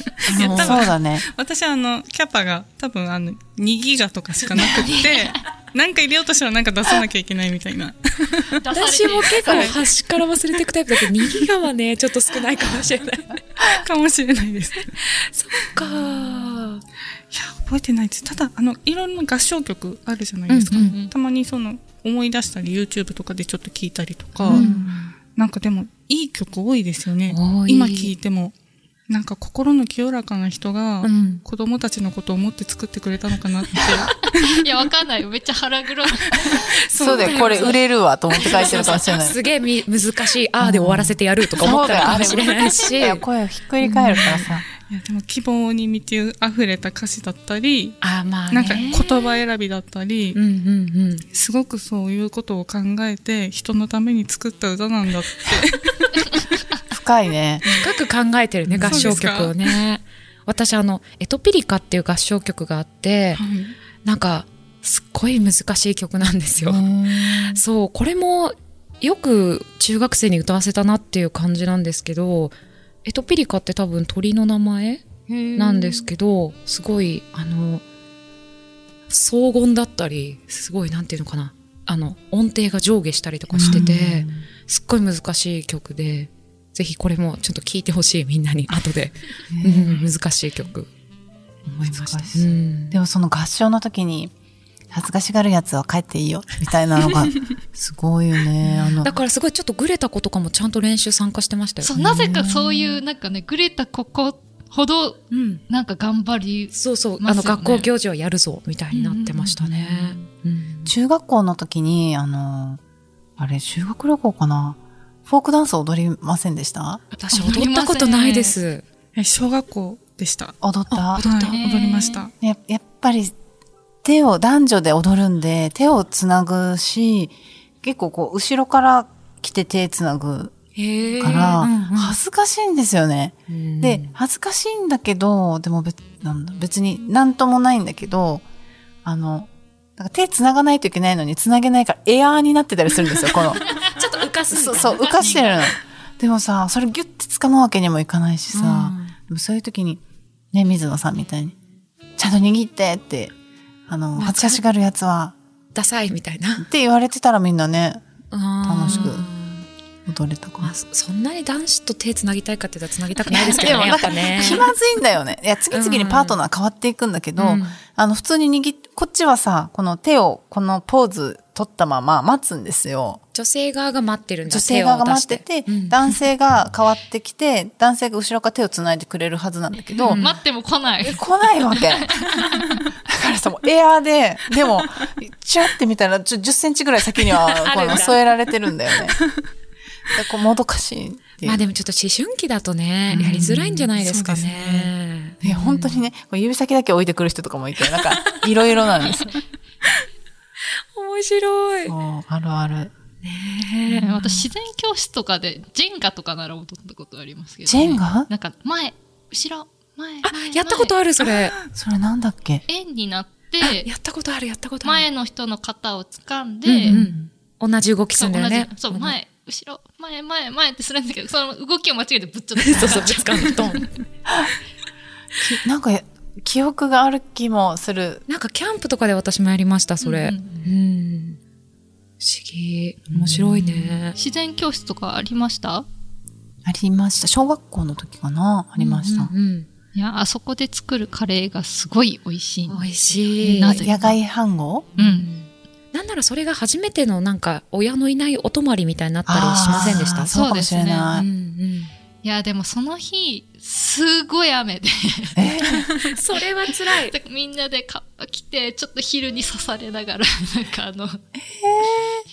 いやもう多そう分だね。私あのキャパが多分あの2ギガとかしかなくって なんか入れようとしたらなんか出さなきゃいけないみたいな 私も結構端から忘れていくタイプだけ ど、右側はね、ちょっと少ないかもしれない。かもしれないですそっかー。いや覚えてないですただあのいろんな合唱曲あるじゃないですか、うんうんうんたまにその思い出したり YouTube とかでちょっと聞いたりとか、うんなんかでもいい曲多いですよね多い今聞いてもなんか心の清らかな人がうん子供たちのことを思って作ってくれたの かなって、いや、わかんないよ。めっちゃ腹黒い。そうだよ、これ売れるわと思って書いてるかもしれない。すげえみ難しい、あーで終わらせてやるとか思ったのかもしれないし。や声をひっくり返るからさ。いやでも希望に満ち溢れた歌詞だったりあーまあね。なんか言葉選びだったり、うんうんうん。すごくそういうことを考えて人のために作った歌なんだって深いね。深く考えてるね、合唱曲をね。私、あの、エトピリカっていう合唱曲があって、なんか、すっごい難しい曲なんですよ。そう、これもよく中学生に歌わせたなっていう感じなんですけど、エトピリカって多分鳥の名前なんですけど、すごい、あの、荘厳だったり、すごい、なんていうのかな、あの、音程が上下したりとかしてて、すっごい難しい曲で、ぜひこれもちょっと聴いてほしい、みんなに、後で。うん、難しい曲。思いました。難しういんでもその合唱の時に、恥ずかしがるやつは帰っていいよ、みたいなのが、すごいよね。あのだ、からすごいちょっとグレた子とかもちゃんと練習参加してましたよ。そう、なぜかそういう、なんかね、グレたここほど、うん。なんか頑張り、そうそう、まあすのよね学校行事はやるぞみたいになってましたね。うん中学校の時に、あの、あれ、修学旅行かなフォークダンス踊りませんでした私踊ったことないです。え小学校でした踊った踊ったはい踊りましたややっぱり手を男女で踊るんで手をつなぐし結構こう後ろから来て手つなぐへえ。から、うんうん恥ずかしいんですよね。で、恥ずかしいんだけどでも別なんだ別になんともないんだけどあのなんか手つながないといけないのにつなげないからエアーになってたりするんですよこ のちょっと浮かすんだそうそう浮かしてるの。でもさそれギュッて掴むわけにもいかないしさ、うんでもそういう時に、ね、水野さんみたいに、ちゃんと握ってって、あの、かる恥ずかしがるやつは、ダサいみたいな。って言われてたらみんなね、楽楽しく踊れたかまあ、も。そそんなに男子と手つなぎたいかって言ったらつなぎたくないですけでどもね、なやんっかぱね。気まずいんだよね。いや、次々にパートナー変わっていくんだけど、うんあの、普通に握っこっちはさ、この手を、このポーズ取ったまま待つんですよ。女性側が待ってるんだ女性側が待ってて、男性性が変わってきて、男性が後ろから手を繋いでくれるはずなんだけど、待っても来ない。え来ないわけ。だからさ、もうエアーで、でも、チュって見たら、ちょ10センチぐらい先に は、あこるんのだ添えられてるんだよね。だからこう、もどかしいっていう。まあでもちょっと思春期だとね、やりづらいんじゃないですかそうですね。いや本当にね、こう指先だけ置いてくる人とかもい て、なんか、いろいろなんですよ。面白い。もうあるある。ね私、自然教室とかで、ジェンガとかなら踊ったことありますけど、ジェンガなんか、前、後ろ、前、あ前、やったことある、それ。それなんだっけ前円になっあて、やったことある、やったことある。前の人の肩を掴んで、うんうん、同じ動きすそるうんだ同よじね。そう、ん、前、後ろ、前、前、前ってするんだけど、 その動きを間違えてぶっちゃっ そうそう、ぶつかんのドン。きなんか、記憶がある気もする。なんかキャンプとかで私もやりました、それ。ううんんうん不思議。面白いね。自然教室とかありましたありました。小学校の時かなありました。うんうんいや、あそこで作るカレーがすごい美味しい美の。味しい。なあぜ野外飯合うん。なんならそれが初めてのなんか親のいないお泊まりみたいになったりしませんでしあたーそうかもしれなうい。んいや、でもその日、すごい雨で、うん、それは辛い。みんな でカッパ着て、ちょっと昼に刺されながら、 なんかあの、